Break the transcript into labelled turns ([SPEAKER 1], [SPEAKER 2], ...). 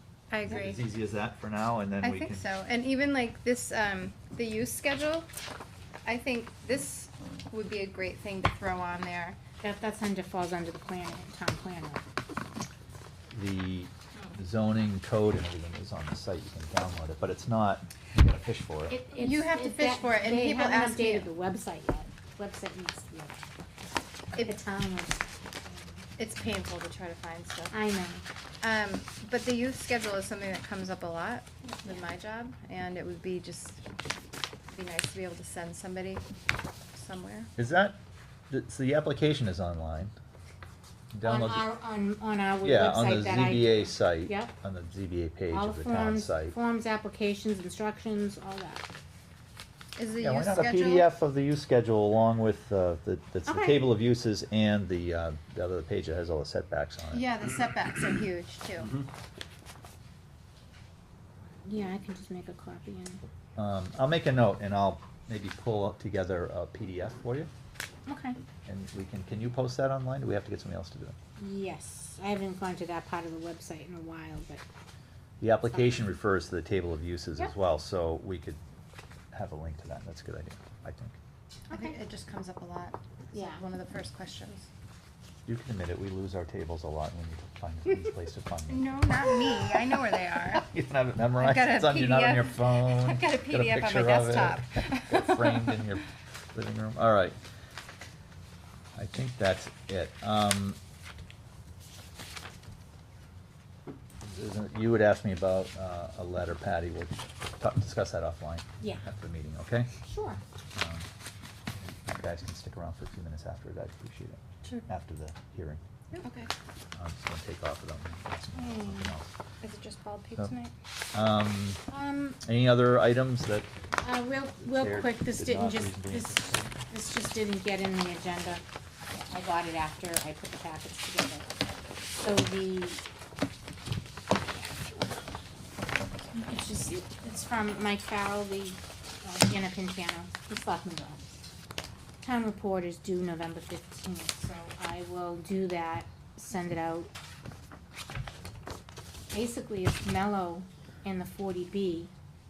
[SPEAKER 1] I
[SPEAKER 2] Is it
[SPEAKER 1] agree.
[SPEAKER 2] As easy as that for now, and then
[SPEAKER 1] I
[SPEAKER 2] we can.
[SPEAKER 1] think so, and even like this, um, the use schedule, I think this would be a great thing to throw on there.
[SPEAKER 3] That, that's under, falls under the planning, town planner.
[SPEAKER 2] The zoning code and everything is on the site, you can download it, but it's not, you gotta fish for it.
[SPEAKER 1] You have to fish for it, and people ask me-
[SPEAKER 3] They haven't updated the website yet, website needs to be, updated.
[SPEAKER 1] It-
[SPEAKER 3] the town was,
[SPEAKER 1] It's painful to try to find stuff.
[SPEAKER 3] I know,
[SPEAKER 1] Um, but the youth schedule is something that comes up a lot with my job, and it would be just, be nice to be able to send somebody somewhere.
[SPEAKER 2] Is that, th- so the application is online? You
[SPEAKER 3] on
[SPEAKER 2] download the-
[SPEAKER 3] our, on, on our
[SPEAKER 2] Yeah, on the
[SPEAKER 3] website that I.
[SPEAKER 2] ZBA site.
[SPEAKER 3] Yep.
[SPEAKER 2] On the ZBA page
[SPEAKER 3] All
[SPEAKER 2] of the town
[SPEAKER 3] forms,
[SPEAKER 2] site.
[SPEAKER 3] Forms, applications, instructions, all that.
[SPEAKER 1] Is the
[SPEAKER 2] Yeah, why
[SPEAKER 1] youth
[SPEAKER 2] not a
[SPEAKER 1] schedule?
[SPEAKER 2] PDF of the use schedule along with, uh, the, that's the
[SPEAKER 3] Okay.
[SPEAKER 2] table of uses and the, uh, the other page that has all the setbacks on it.
[SPEAKER 1] Yeah, the setbacks are huge too.
[SPEAKER 2] Mm-hmm.
[SPEAKER 3] Yeah, I can just make a copy and,
[SPEAKER 2] Um, I'll make a note and I'll maybe pull up together a PDF for you.
[SPEAKER 3] okay.
[SPEAKER 2] And we can, can you post that online? Do we have to get somebody else to do it?
[SPEAKER 3] Yes, I haven't gone to that part of the website in a while, but,
[SPEAKER 2] The application refers to the table of uses as
[SPEAKER 3] Yep.
[SPEAKER 2] well, so we could have a link to that. That's a good idea, I think.
[SPEAKER 1] I think
[SPEAKER 3] Okay.
[SPEAKER 1] it just comes up a lot. It's
[SPEAKER 3] Yeah.
[SPEAKER 1] One of the first questions.
[SPEAKER 2] You can admit it, we lose our tables a lot and we need to find a nice place to find them.
[SPEAKER 1] No, not me. I know where they are.
[SPEAKER 2] You don't have it
[SPEAKER 1] I've
[SPEAKER 2] memorized,
[SPEAKER 1] got a
[SPEAKER 2] it's on, you're not on
[SPEAKER 1] PDF
[SPEAKER 2] your phone.
[SPEAKER 1] I've got a PDF on my
[SPEAKER 2] picture of it,
[SPEAKER 1] desktop.
[SPEAKER 2] got Framed in your living room, all right. I think that's it, um. isn't- You would ask me about, uh, a letter, Patty, we'll talk, discuss that offline.
[SPEAKER 3] Yeah.
[SPEAKER 2] After the meeting, okay?
[SPEAKER 3] sure.
[SPEAKER 2] Um, You guys can stick around for a few minutes after it, I'd appreciate it,
[SPEAKER 1] Sure.
[SPEAKER 2] after the hearing.
[SPEAKER 1] Okay.
[SPEAKER 2] I'm just gonna take off without, something
[SPEAKER 3] Mm.
[SPEAKER 2] else.
[SPEAKER 1] Is it just bald
[SPEAKER 2] So-
[SPEAKER 1] pig tonight?
[SPEAKER 2] Um,
[SPEAKER 3] Um,
[SPEAKER 2] any other items that
[SPEAKER 3] Uh, real, real
[SPEAKER 2] There
[SPEAKER 3] quick, this
[SPEAKER 2] did
[SPEAKER 3] didn't
[SPEAKER 2] not
[SPEAKER 3] just,
[SPEAKER 2] reasonably
[SPEAKER 3] this,
[SPEAKER 2] anticipate.
[SPEAKER 3] this just didn't get in the agenda. I got it after I put the packets together. So the. It's just, it's from Mike Farrell, the, uh, Anna Pintano, the Selectman's office. Town report is due November fifteenth, so I will do that, send it out. Basically, it's mellow in the forty B